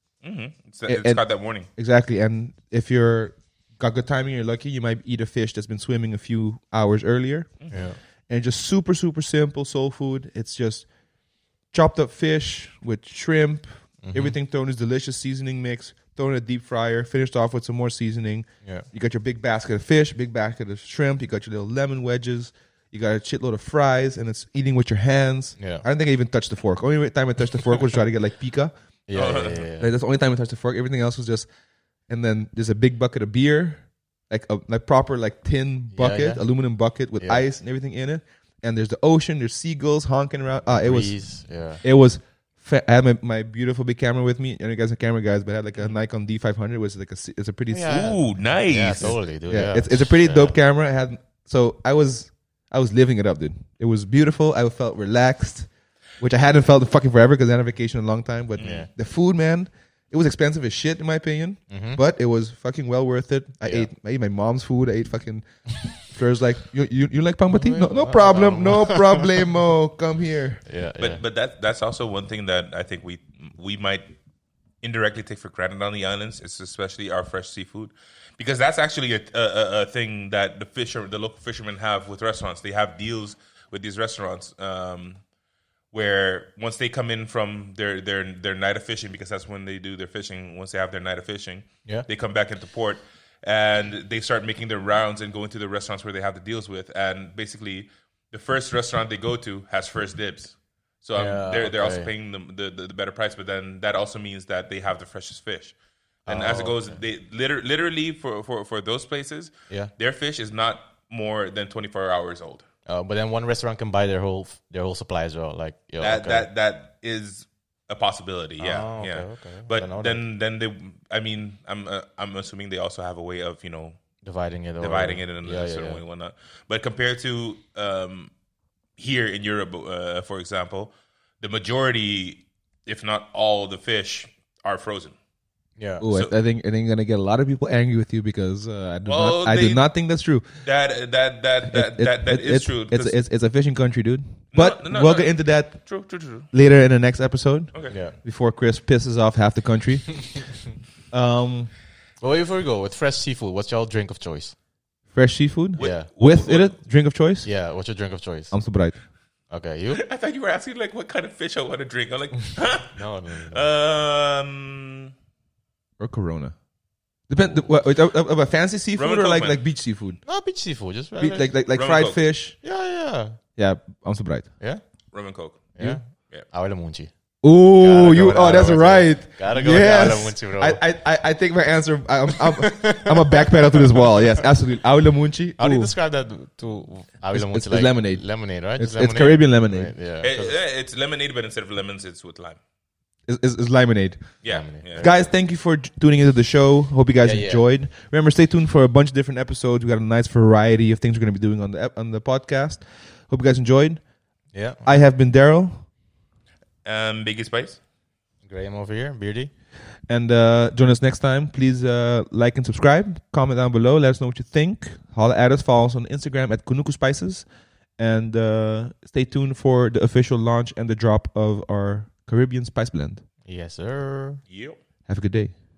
Mm-hmm. It's, And- it's got that warning. Exactly. And if you're got good timing, you're lucky, you might eat a fish that's been swimming a few hours earlier. Yeah. And just super, super simple soul food. It's just chopped up fish with shrimp, everything thrown is delicious seasoning mix, thrown in a deep fryer, finished off with some more seasoning. Yeah. You got your big basket of fish, big basket of shrimp, you got your little lemon wedges, you got a shitload of fries, and it's eating with your hands. Yeah. I don't think I even touched the fork. Only time I touched the fork was try to get like pica. Yeah, yeah, yeah, yeah. Like, that's the only time I touched the fork. Everything else was just, and then there's a big bucket of beer, like a like proper like tin bucket, yeah. aluminum bucket with Yeah. ice and everything in it. And there's the ocean. There's seagulls honking around. Uh, it was Breeze, yeah. it was. Fa- I had my, my beautiful big camera with me. You know, you guys are camera guys, but I had like a Nikon D500, which is like a s- it's a pretty Yeah. Ooh, nice. Yeah, totally, dude. yeah, Yeah. It's, it's a pretty Yeah. dope camera. I had so I was I was living it up, dude. It was beautiful. I felt relaxed, which I hadn't felt in fucking forever because I had a vacation in a long time. But Yeah. the food, man, it was expensive as shit in my opinion, but it was fucking well worth it. I ate I ate my mom's food. I ate fucking. Fleur's like you you, you like pambati? No no problem no problemo. Come here. Yeah, But yeah. but that that's also one thing that I think we we might indirectly take for granted on the islands. It's especially our fresh seafood, because that's actually a, a, a- a thing that the fisher the local fishermen have with restaurants. They have deals with these restaurants. Um, where once they come in from their, their their night of fishing, because that's when they do their fishing. Once they have their night of fishing, Yeah. they come back into port and they start making their rounds and going to the restaurants where they have the deals with. And basically, the first restaurant they go to has first dibs, so um, Yeah, they're they're also okay. paying them the, the the better price. But then that also means that they have the freshest fish. And Oh, as it goes, they liter- literally for, for for those places, Yeah. their fish is not more than twenty four hours old. Uh, but then one restaurant can buy their whole their whole supplies, well. Like yo, that okay. that that is a possibility. Yeah, Oh, okay, yeah. okay. Then all But then then they, I mean, I'm uh, I'm assuming they also have a way of you know dividing it, or, dividing it in a yeah, yeah, certain yeah. way and whatnot. But compared to um, here in Europe, uh, for example, the majority, if not all, the fish are frozen. Yeah, Ooh, I- So- I, think I think I'm gonna get a lot of people angry with you because uh, I do Well, not I they- do not think that's true. That that that that It- that, that it- is it- true. It's, 'cause- it's it's a fishing country, dude. But no, no, we'll no. get into that true, true, true. later in the next episode Okay. yeah. before Chris pisses off half the country. um, But wait before we go with fresh seafood, what's your drink of choice? fresh seafood yeah, with it, drink of choice. yeah. What's your drink of choice? I'm so bright. okay, you? I thought you were asking like what kind of fish I want to drink. I'm like, uh, No, no, no, no. um, Or Corona. Depend what, wait, of- of a fancy seafood Rum and or Coke, like man. like beach seafood, No, beach seafood. Just Be- like like like Rum and fried Coke. fish. yeah, yeah, Yeah, I'm so bright. yeah, Rum and Coke. yeah. Ah, Yeah. Awalamunchi. Oh, go you. with Oh, that's Alamunchi. right. Gotta go with Yes. Alamunchi, bro. I, I, I- I think my answer. I'm, I'm, I'm a backpedal to this wall. Yes, absolutely. Aulamunchi. How do you Ooh. describe that to ah, Awalamunchi? it's lemonade. Lemonade, right? It's, Just it's Caribbean lemonade. Right, yeah. It- eh, it's lemonade, but instead of lemons, it's with lime. It's, it's, it's lemonade. Yeah. Lemonade. yeah. Guys, thank you for j- tuning into the show. Hope you guys Yeah, yeah. enjoyed. Remember, stay tuned for a bunch of different episodes. We got a nice variety of things we're going to be doing on the ep- on the podcast. Hope you guys enjoyed. yeah. I have been Daryl, Um, Biggie Spice. Graham over here, Beardy. and uh, join us next time. Please uh, like and subscribe. Comment down below. Let us know what you think. Holla at us. Follow us on Instagram at Kunuku Spices, and uh, stay tuned for the official launch and the drop of our Caribbean spice blend. Yes, sir. Yep. Have a good day.